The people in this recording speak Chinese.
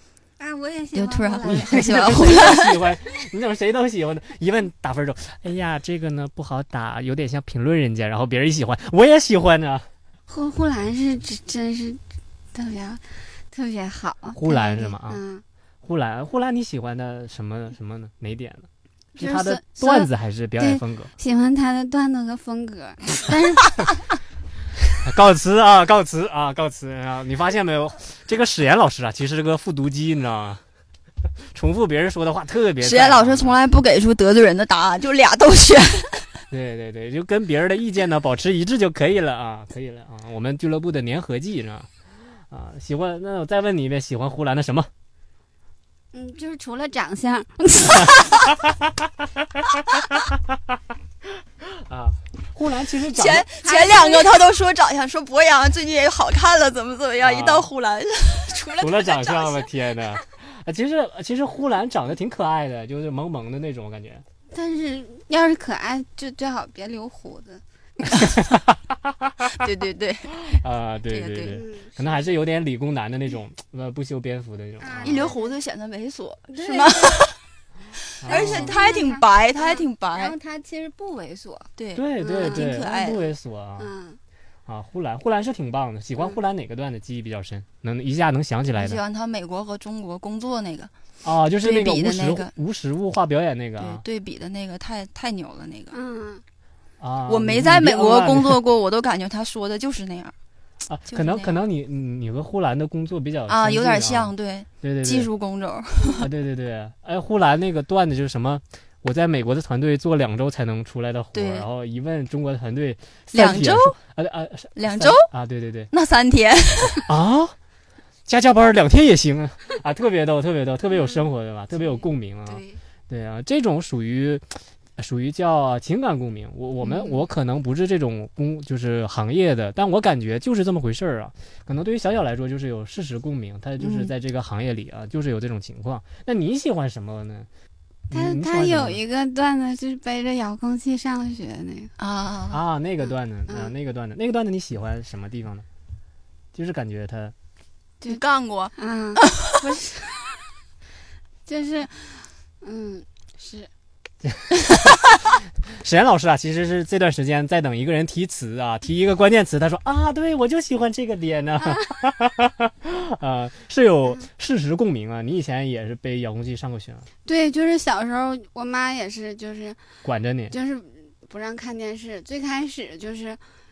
啊，我也喜就欢。突然我我也 也很 喜 欢呼谁兰。都喜欢，你怎么谁都喜欢呢？一问打分儿就，哎呀，这个呢不好打，有点像评论人家，然后别人一喜欢，我也喜欢呢。呼呼兰是真真是特别特别好。呼兰特别是吗啊嗯，呼兰，呼兰，你喜欢的什么什么呢？哪点呢？就是他的所段所子还是表演对风格？有喜欢他的段子和风格，但是 告辞啊，告辞啊，告辞啊！你发现没有，这个史岩老师啊，其实是个复读机，你知道吗？ 重复别人说的话特别在行。实验老师从来不给出得罪人的答案，就俩都选。对对对，就跟别人的意见呢保持一致就可以了啊，可以了啊。我们俱乐部的粘合剂是吧？啊，喜欢那我再问你一遍，喜欢呼兰的什么？嗯，就是除了长相，啊，呼兰其实长得 前前两个他都说长相，说博洋最近也好看了，怎么怎么样，啊一到呼 兰，除了除了长 相相，我天哪！啊，其实其实呼兰长得挺可爱的，就是萌萌的那种感觉。但是要是可爱，就最好别留胡子。对对对，啊，对这个对对，嗯，可能还是有点理工男的那种，呃，不修边幅的那种。啊一留胡子显得猥琐，对是吗？啊而且他还挺白，他还挺然白后，他其实不猥琐。啊对，对对嗯对，挺可爱的不猥琐啊嗯，啊！呼兰呼兰是挺棒的，喜欢嗯呼兰哪个段子记忆比较深？能一下能想起来我喜的欢他美国和中国工作那个，啊，就是那个对比无的实那个无实物化表演那个对啊对比的那个太太牛了那个。嗯，啊！我没在美国工作 作过，我都感觉他说的就是那样啊，就是可能那可能你你你和呼兰的工作比较啊，近有点啊像，对，对对对技术工种， 啊，对对对，哎，呼兰那个段子就是什么？我在美国的团队做两周才能出来的活儿，对然后一问中国的团队两周啊啊是两三周啊，对对对，那三天，啊，加加班儿两天也行啊，啊，特别逗，特别逗，特别有生活，对吧？特别有共鸣啊，对，对啊，这种属于属于叫情感共鸣。我我们、嗯我可能不是这种工就是行业的，但我感觉就是这么回事儿啊。可能对于小小来说，就是有事实共鸣，他就是嗯在这个行业里啊，就是有这种情况。那你喜欢什么呢？他你你喜他欢什有么一个段子就是背着遥控器上学那个，啊啊啊，啊，那个段子啊，嗯那个段子，那个段子你喜欢什么地方呢？就是感觉他你干过？ 啊，不是， 就是，嗯，是，沈岩老师啊，其实是这段时间在等一个人提词啊，提一个关键词，他 说啊，对我就喜欢这个点呢、 啊，是有嗯事实共鸣啊。你以前也是被遥控器上过学啊，对，就是小时候我妈也是，就是管着你就是不让看电视，最开始就是，